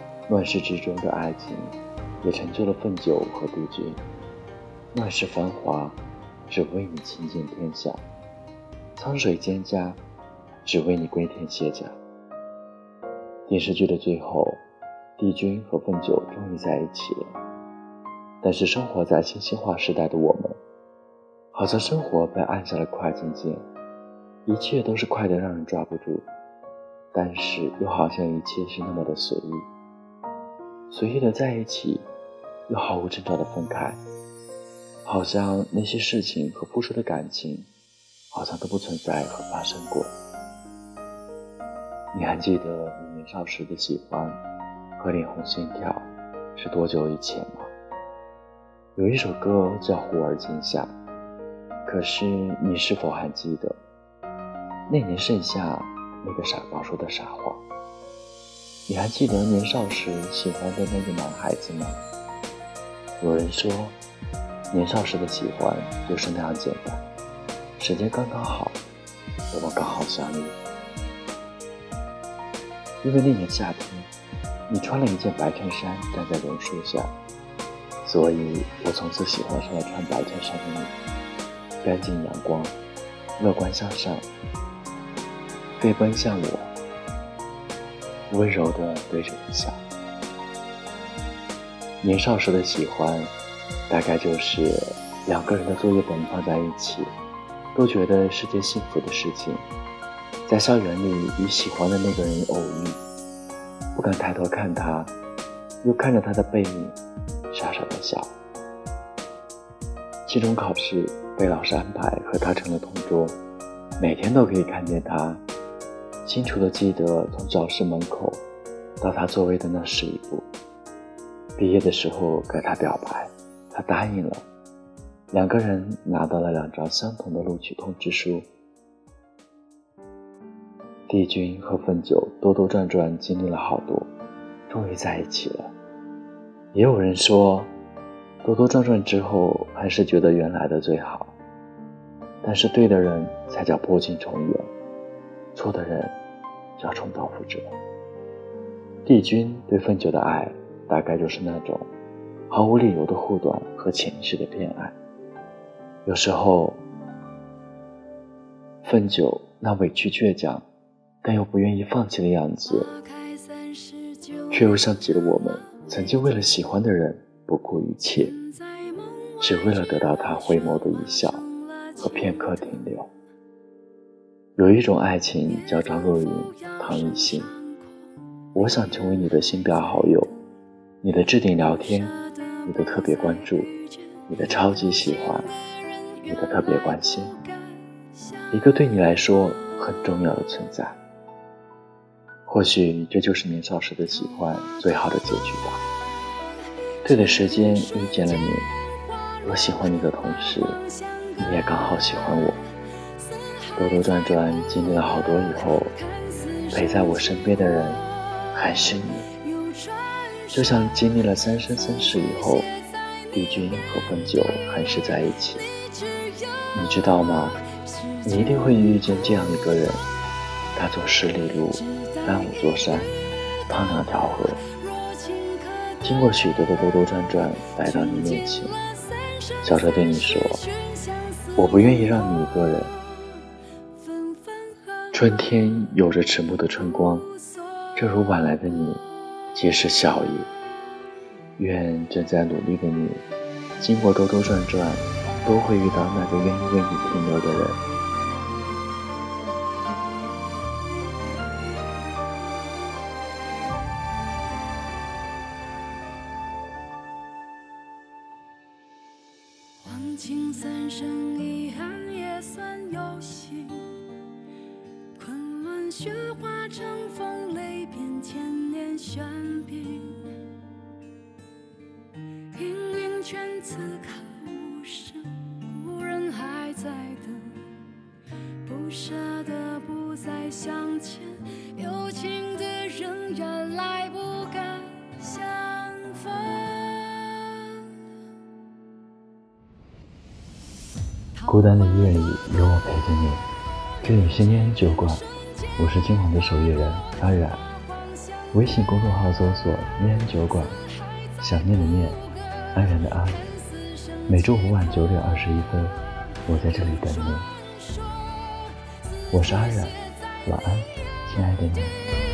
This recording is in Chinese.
乱世之中的爱情也成就了凤九和帝君。乱世繁华，只为你倾尽天下；沧水蒹葭，只为你归田卸甲。电视剧的最后。帝君和凤九终于在一起了，但是生活在信息化时代的我们，好像生活被按下了快进键，一切都是快的让人抓不住，但是又好像一切是那么的随意，随意的在一起，又毫无征兆的分开，好像那些事情和付出的感情，好像都不存在和发生过。你还记得你年少时的喜欢？和脸红心跳是多久以前吗？有一首歌叫《忽而今夏》，可是你是否还记得那年盛夏那个傻瓜说的傻话？你还记得年少时喜欢的那个男孩子吗？有人说，年少时的喜欢就是那样简单，时间刚刚好，我们刚好相遇，因为那年夏天。你穿了一件白衬衫，站在榕树下，所以我从此喜欢上了穿白衬衫的你。干净阳光，乐观向上，飞奔向我，温柔地对着你笑。年少时的喜欢，大概就是两个人的作业本放在一起，都觉得是件幸福的事情。在校园里与喜欢的那个人偶遇。不敢抬头看他，又看着他的背影，傻傻的笑。期中考试被老师安排和他成了同桌，每天都可以看见他。清楚的记得从教室门口到他座位的那十一步。毕业的时候给他表白，他答应了。两个人拿到了两张相同的录取通知书。帝君和凤九兜兜转转经历了好多，终于在一起了。也有人说，兜兜转转之后还是觉得原来的最好。但是对的人才叫破镜重圆，错的人叫重蹈覆辙。帝君对凤九的爱，大概就是那种毫无理由的护短和潜意识的偏爱。有时候，凤九那委屈倔强，但又不愿意放弃的样子，却又像极了我们曾经为了喜欢的人不顾一切，只为了得到他回眸的一笑。和片刻停留。有一种爱情叫张若昀、唐艺昕。我想成为你的星标好友，你的置顶聊天，你的特别关注，你的超级喜欢，你的特别关心，一个对你来说很重要的存在。或许这就是年少时的喜欢最好的结局吧。对的时间遇见了你，我喜欢你的同时。你也刚好喜欢我，兜兜转转经历了好多以后，陪在我身边的人还是你。就像经历了三生三世以后，帝君和凤九还是在一起。你知道吗？你一定会遇见这样一个人，他走十里路，翻五座山，趟两条河，经过许多的兜兜转转，来到你面前，笑着对你说。我不愿意让你一个人。春天有着迟暮的春光，正如晚来的你，皆是笑意。愿正在努力的你，经过兜兜转转，都会遇到那个愿意为你停留的人。三生遗憾也算有幸，昆仑雪化成风，泪变千年悬冰。氤氲泉此刻无声，故人还在等，不舍得不再相见，有情孤单的医院里有我陪着你，这里是念酒馆，我是今晚的守夜人安然。微信公众号搜索“念酒馆”，想念的念，安然的安。每周五晚九点二十一分，我在这里等你。我是安然，晚安，亲爱的你。